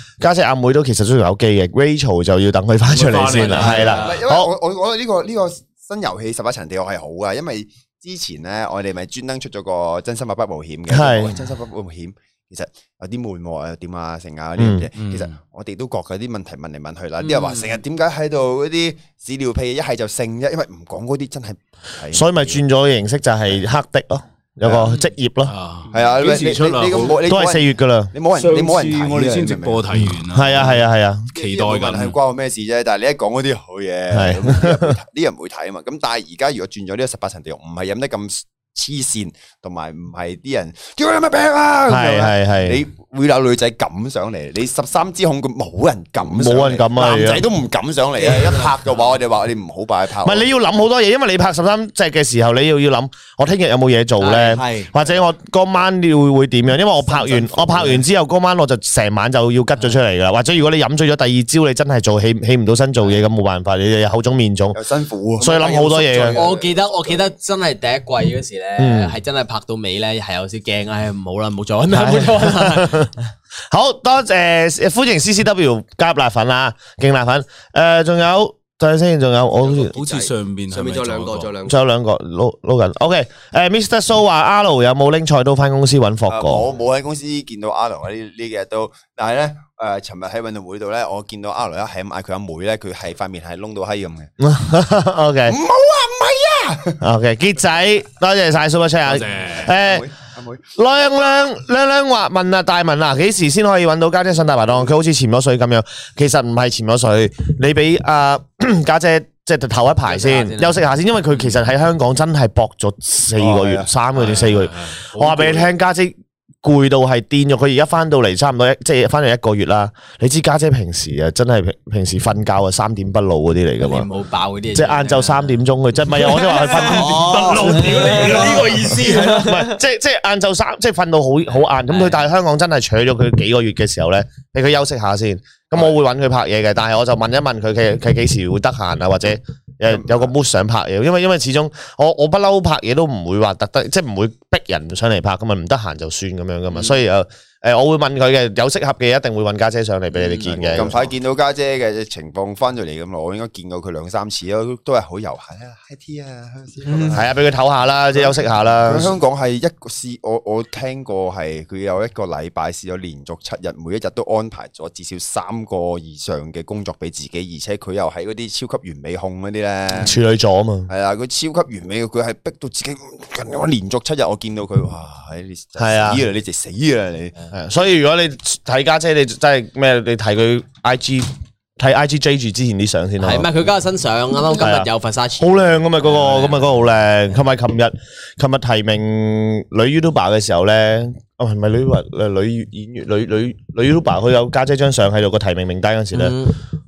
家姐阿妹都其實中意手機嘅，Rachel 就要等佢翻出嚟先啦，翻係嚟係啦唔啊。係因為好我我我呢個呢個新遊戲十八層地獄係好噶，因為之前咧我哋咪專登出咗個真心話不冒險嘅，係喂真心話不冒險。其實有啲悶喎，又點啊，成啊呢樣嘢。嗯其實我哋都覺嘅啲問題問嚟問去啦。嗯啲人話成日點解喺度嗰啲屎尿屁，一係就性一，因為唔講嗰啲真係係。所以咪轉咗形式就係黑的咯，有個職業咯，啊係啊，你幾時出啊你你冇你都係冇四人月噶啦。你冇人你冇人睇上次嘅我哋先直播睇完啦，係啊係啊係啊，期待緊啊係關我咩事啫？但係你一講嗰啲好嘢，係咁啲人會睇啲人唔會睇啊嘛。咁但係而家如果轉咗呢個十八層地獄，唔係飲得咁黐線，同埋唔係啲人叫佢有咩病啊？咁樣係係係，你會有女仔撳上嚟，你十三支控佢冇人撳上嚟，冇人撳啊男仔都唔撳上嚟啊！一拍嘅話，我哋話你唔好擺拍。唔係你要諗好多嘢，因為你拍十三隻嘅時候，你要要諗我聽日有冇嘢做咧，係或者我嗰晚要會點樣？因為我拍完我拍完之後，嗰晚我就成晚就要吉咗出嚟噶啦。或者如果你飲醉咗，第二朝你真係做起起唔到身做嘢咁，冇辦法，你你口腫面腫。又辛苦啊，所以諗好多嘢嘅我記得我記得真係第一季嗰時咧嗯，係真係拍到尾咧，係有少驚啊！唉唔好啦，唔好再揾啦，唔好再揾啦。好多謝呃歡迎 C C W 加入辣粉啦，勁辣粉。誒，仲有睇下先，仲有我好似。好似上面上面仲有兩個，仲有兩個。仲有兩個撈撈緊。OK，誒，Mr. So 話阿 L 有冇拎菜刀翻公司揾霍啊哥？我冇喺公司見到阿龍呢呢幾日都，但係咧誒，尋日喺運動會度咧，我見到阿龍一係咁嗌佢阿妹咧，佢係塊面係窿到閪咁嘅。 OK，唔好啊，唔係啊。OK，傑仔，多謝晒 Super Chat 啊。誒，阿妹，亮亮亮亮話問啊，大文啊，幾時先可以揾到家姐上大排檔？佢好似潛咗水咁樣，其實唔係潛咗水，你俾阿 家姐。即係頭一排先，休息下先，因為佢其實喺香港真係搏咗四個哦係月啊、三個月、四個月。好我話俾你聽，家姐攰到係癲咗，佢而家翻到嚟差唔多一，即係翻嚟一個月啦。你知家姐平時啊，真係平平時瞓覺啊三點不老嗰啲嚟噶嘛，你唔好爆嗰啲嘢。即係晏晝三點鐘佢真係唔係啊，我即係話佢瞓不老屌你呢個意思，唔係即係即係晏晝三即係瞓到好好晏咁。佢但係香港真係扯咗佢幾個月嘅時候咧，俾佢休息下先。咁我會揾佢拍嘢嘅，但係我就問一問佢佢佢幾時會得閒啊，或者誒有個 mood 想拍嘢，因為因為始終我我不嬲拍嘢都唔會話特登，即係唔會逼人上嚟拍噶嘛，唔得閒就算咁樣噶嘛，嗯所以誒誒我會問佢嘅，有適合嘅一定會揾家姐上嚟俾你哋見嘅。嗯咁快見到家姐嘅情況翻咗嚟咁耐，我應該見過佢兩三次咯，都係好悠閒啊，high tea 啊，係啊，俾佢唞下啦，即係休息下啦佢。香港係一個試，我我聽過係佢有一個禮拜試咗連續七日，每一日都安排咗至少三個以上嘅工作俾自己，而且佢又喺嗰啲超級完美控嗰啲咧。處女座啊嘛，系啊，佢超級完美嘅，佢係逼到自己，嗯我連續七日我見到佢，哇！唉你死係啊啦，你直死啦你！係啊所以如果你睇家姐，你真係咩？你睇佢 I G 睇 I G J 住之前啲相先啦。係咪佢今日新上啱啱今係啊日有 Versace 好靚噶嘛嗰個，咁啊嗰個好靚。同埋琴日琴日提名女 YouTuber 嘅時候咧，啊係咪女 YouTuber 女演員女女女 YouTuber 佢有家姐張相喺度個提名名單嗰時咧，嗯